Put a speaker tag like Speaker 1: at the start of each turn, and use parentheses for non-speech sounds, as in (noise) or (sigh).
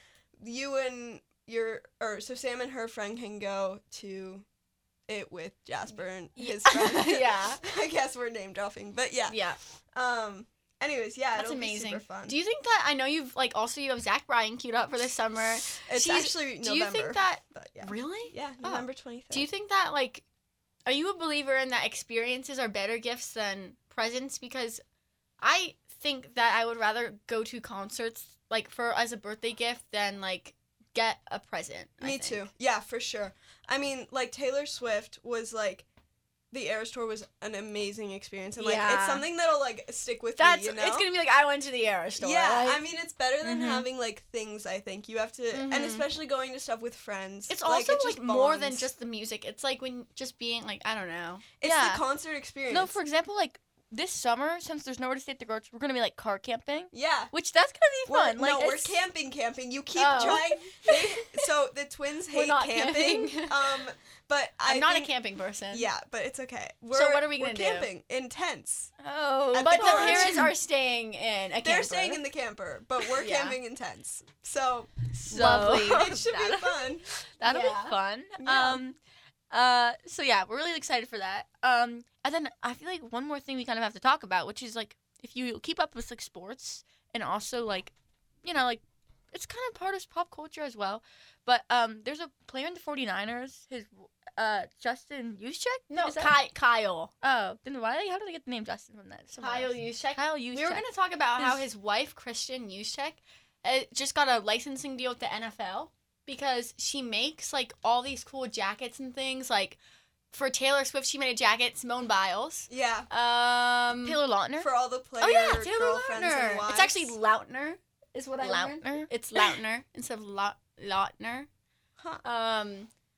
Speaker 1: you and your or so Sam and her friend can go to it with Jasper and
Speaker 2: Yeah.
Speaker 1: his friend.
Speaker 2: (laughs) Yeah.
Speaker 1: (laughs) I guess we're name dropping, but yeah.
Speaker 2: Yeah.
Speaker 1: Um. Anyways, yeah,
Speaker 2: That's
Speaker 1: it'll
Speaker 2: amazing.
Speaker 1: be super fun.
Speaker 2: Do you think that I know you've like also you have Zach Bryan queued up for this summer?
Speaker 1: it's
Speaker 2: do you-
Speaker 1: actually
Speaker 2: Do
Speaker 1: November.
Speaker 2: you think that
Speaker 1: But yeah.
Speaker 2: really?
Speaker 1: Yeah,
Speaker 2: Oh.
Speaker 1: November twenty third.
Speaker 2: Do you think that like are you a believer in that experiences are better gifts than presents because I think that I would rather go to concerts like for as a birthday gift than like get a present. I
Speaker 1: Me
Speaker 2: think.
Speaker 1: too. Yeah, for sure. I mean, like Taylor Swift was like. The Eras Tour was an amazing experience, and like it's
Speaker 2: Yeah.
Speaker 1: something that'll like stick with
Speaker 2: That's
Speaker 1: you. You know?
Speaker 2: it's gonna be like I went to the Air store. Mm-hmm.
Speaker 1: Yeah,
Speaker 2: like-
Speaker 1: I mean it's better than
Speaker 3: Mhm.
Speaker 1: having like things. I think you have to, and
Speaker 2: Mhm.
Speaker 1: especially going to stuff with friends.
Speaker 2: it's also
Speaker 1: it
Speaker 2: like,
Speaker 1: just
Speaker 2: more than
Speaker 1: bonds.
Speaker 2: just the music. It's like when just being like I don't know.
Speaker 1: it's
Speaker 3: yeah.
Speaker 1: the concert experience.
Speaker 3: no, for example, like this summer, since there's nowhere to stay at the gorge, we're gonna be like car camping,
Speaker 1: yeah.
Speaker 3: which that's gonna be
Speaker 1: We're,
Speaker 3: fun.
Speaker 1: no,
Speaker 3: like,
Speaker 1: we're
Speaker 3: it's-
Speaker 1: camping, camping. You keep
Speaker 2: Oh. (laughs)
Speaker 1: trying. They, so the twins
Speaker 2: We're
Speaker 1: hate
Speaker 2: not
Speaker 1: camping. (laughs)
Speaker 2: camping.
Speaker 1: um, but I
Speaker 2: I'm not
Speaker 1: think,
Speaker 2: a camping person.
Speaker 1: Yeah, but it's okay. We're,
Speaker 2: what are we
Speaker 1: we're
Speaker 2: gonna do?
Speaker 1: camping in tents.
Speaker 3: Oh,
Speaker 1: At
Speaker 2: But
Speaker 1: the
Speaker 2: the,
Speaker 1: barn. (laughs)
Speaker 2: parents are staying in a
Speaker 1: They're
Speaker 2: camper.
Speaker 1: staying in the camper, but we're
Speaker 2: Yeah.
Speaker 1: camping in tents. So
Speaker 2: (laughs)
Speaker 3: so,
Speaker 2: Lovely.
Speaker 1: it should be
Speaker 3: that'll,
Speaker 1: fun.
Speaker 3: (laughs) that'll
Speaker 2: Yeah.
Speaker 3: be fun.
Speaker 1: Yeah.
Speaker 3: Um, uh, so yeah, we're really excited for that. Um, and then I feel like one more thing we kind of have to talk about, which is like if you keep up with like sports and also like, you know, like it's kind of part of pop culture as well. But um, there's a player in the 49ers, his uh Justin Juszczyk.
Speaker 2: No,
Speaker 3: Is that-
Speaker 2: Ky- Kyle.
Speaker 3: Oh, then why? How did I get the name Justin from that? Someone
Speaker 2: Kyle
Speaker 3: else.
Speaker 2: Yushchek.
Speaker 3: Kyle Juszczyk.
Speaker 2: We were going to talk about how
Speaker 3: Is-
Speaker 2: his wife, Christian Yushchek, uh, just got a licensing deal with the NFL because she makes like all these cool jackets and things. Like for Taylor Swift, she made a jacket, Simone Biles.
Speaker 1: Yeah,
Speaker 2: Um,
Speaker 3: Taylor Lautner.
Speaker 1: for all the player
Speaker 2: oh, yeah, Taylor
Speaker 1: girlfriends and
Speaker 2: Lautner.
Speaker 1: wives.
Speaker 2: It's actually Lautner, is what I learned.
Speaker 3: Lautner.
Speaker 2: It's Lautner (laughs) instead of Laut- Lautner.
Speaker 1: Huh.
Speaker 2: Um,